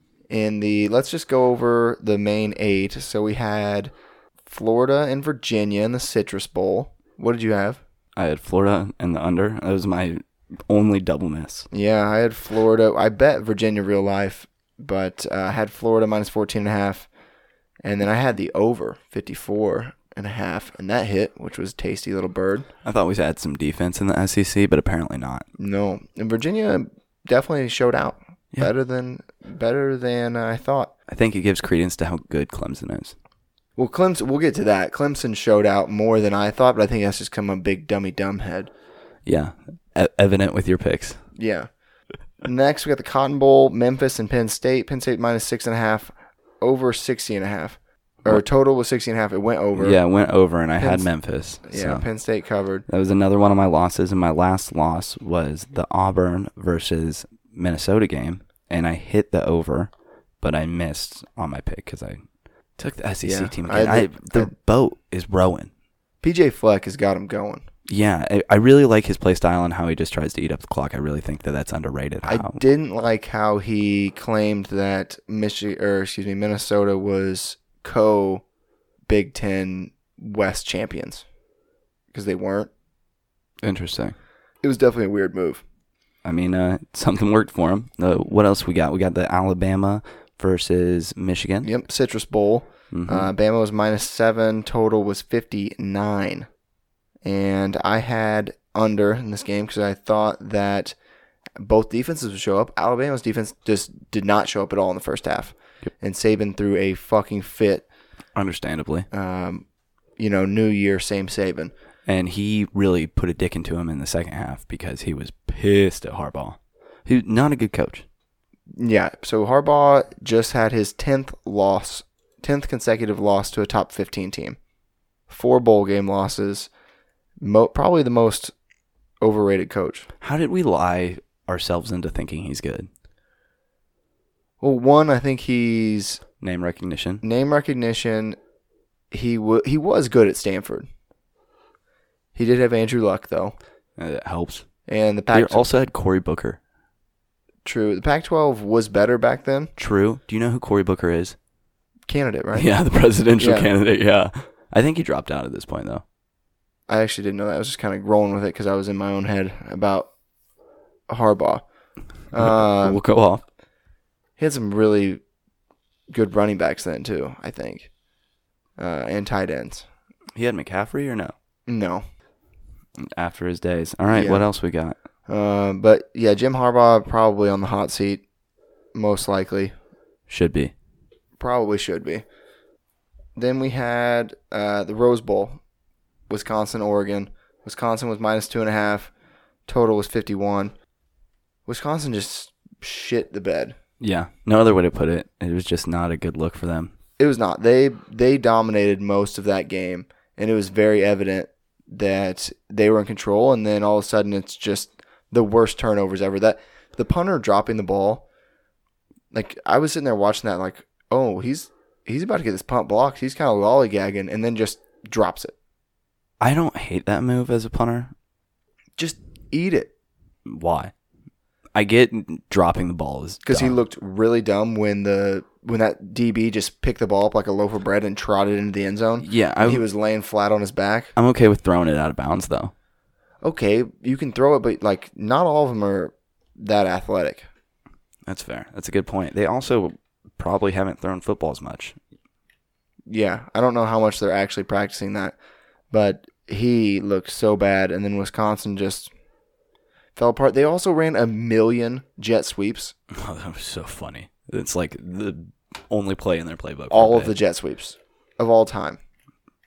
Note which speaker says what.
Speaker 1: in the let's just go over the main eight. So we had Florida and Virginia in the Citrus Bowl. What did you have?
Speaker 2: I had Florida and the under. That was my only double miss.
Speaker 1: Yeah, I had Florida. I bet Virginia real life, but uh, I had Florida minus 14 and a half. And then I had the over 54 and a half, and that hit, which was tasty little bird.
Speaker 2: I thought we had some defense in the SEC, but apparently not.
Speaker 1: No, and Virginia definitely showed out.
Speaker 2: Yeah.
Speaker 1: Better than better than I thought.
Speaker 2: I think it gives credence to how good Clemson is.
Speaker 1: Well, Clemson, we'll get to that. Clemson showed out more than I thought, but I think that's just come a big dummy dumb head.
Speaker 2: Yeah. E- evident with your picks.
Speaker 1: Yeah. Next, we got the Cotton Bowl, Memphis and Penn State. Penn State minus six and a half, over sixty and a half, or total was sixty and a half. It went over.
Speaker 2: Yeah, I went over and I had
Speaker 1: Penn-
Speaker 2: Memphis.
Speaker 1: Yeah,
Speaker 2: so.
Speaker 1: Penn State covered.
Speaker 2: That was another one of my losses, and my last loss was the Auburn versus Minnesota game, and I hit the over, but I missed on my pick because I took the SEC
Speaker 1: Yeah,
Speaker 2: team
Speaker 1: I
Speaker 2: again. I,
Speaker 1: had the-
Speaker 2: the
Speaker 1: I-
Speaker 2: boat is rowing.
Speaker 1: PJ Fleck has got him going.
Speaker 2: Yeah, I, I really like his play style and how he just tries to eat up the clock. I really think that that's underrated.
Speaker 1: I
Speaker 2: how-
Speaker 1: didn't like how he claimed that Michi or excuse me, Minnesota was co Big Ten West champions because they weren't.
Speaker 2: Interesting.
Speaker 1: It was definitely a weird move.
Speaker 2: I mean, uh, something worked for him. Uh, what else we got? We got the Alabama versus Michigan.
Speaker 1: Yep, Citrus Bowl.
Speaker 2: Mhm.
Speaker 1: Uh, Bama was minus seven. Total was 59. And I had under in this game because I thought that both defenses would show up. Alabama's defense just did not show up at all in the first half.
Speaker 2: Yep.
Speaker 1: And Saban threw a fucking fit.
Speaker 2: Understandably.
Speaker 1: Um, you know, new year, same Saban.
Speaker 2: and he really put a dick into him in the second half because he was pissed at Harbaugh, who's not a good coach.
Speaker 1: Yeah, so Harbaugh just had his 10th loss, 10th consecutive loss to a top 15 team. Four bowl game losses. Mo- probably the most overrated coach.
Speaker 2: How did we lie ourselves into thinking he's good?
Speaker 1: Well, one, I think he's
Speaker 2: Name recognition.
Speaker 1: name recognition. He w- he was good at Stanford. He did have Andrew Luck though,
Speaker 2: Uh, that helps.
Speaker 1: and the
Speaker 2: We
Speaker 1: Pac
Speaker 2: also had Cory Booker.
Speaker 1: true the Pac-12 was better back then.
Speaker 2: True. Do you know who Cory Booker is?
Speaker 1: Candidate, right?
Speaker 2: Yeah, the presidential
Speaker 1: Yeah.
Speaker 2: candidate. Yeah. I think he dropped out at this point, though.
Speaker 1: I actually didn't know that. I was just kind of rolling with it because I was in my own head about Harbaugh. Uh,
Speaker 2: we'll go off.
Speaker 1: he had some really good running backs then too. I think, uh, and tight ends.
Speaker 2: He had McCaffrey or no?
Speaker 1: No,
Speaker 2: After his days. All right.
Speaker 1: Yeah.
Speaker 2: What else we got?
Speaker 1: uh, but yeah, Jim Harbaugh probably on the hot seat, most likely.
Speaker 2: Should be.
Speaker 1: Probably should be. Then we had uh, the Rose Bowl, Wisconsin, Oregon. Wisconsin was minus two and a half. Total was 51. Wisconsin just shit the bed.
Speaker 2: Yeah. No other way to put it. It was just not a good look for them.
Speaker 1: It was not. They they dominated most of that game, and it was very evident that they were in control. And then all of a sudden, it's just the worst turnovers ever. That the punter dropping the ball, like I was sitting there watching that, like, oh, he's he's about to get this punt blocked. He's kind of lollygagging, and then just drops it.
Speaker 2: I don't hate that move as a punter.
Speaker 1: Just eat it
Speaker 2: why. I get dropping the ball is
Speaker 1: because he
Speaker 2: dumb.
Speaker 1: looked really dumb when the when that DB just picked the ball up like a loaf of bread and trotted into the end zone.
Speaker 2: Yeah, I,
Speaker 1: he was laying flat on his back.
Speaker 2: I'm okay with throwing it out of bounds though.
Speaker 1: okay, you can throw it, but like not all of them are that athletic.
Speaker 2: That's fair. That's a good point. They also probably haven't thrown footballs much.
Speaker 1: Yeah, I don't know how much they're actually practicing that, But he looked so bad, and then Wisconsin just fell apart. They also ran a million jet sweeps,
Speaker 2: Oh, that was so funny. It's like the only play in their playbook.
Speaker 1: all of the jet sweeps of all time.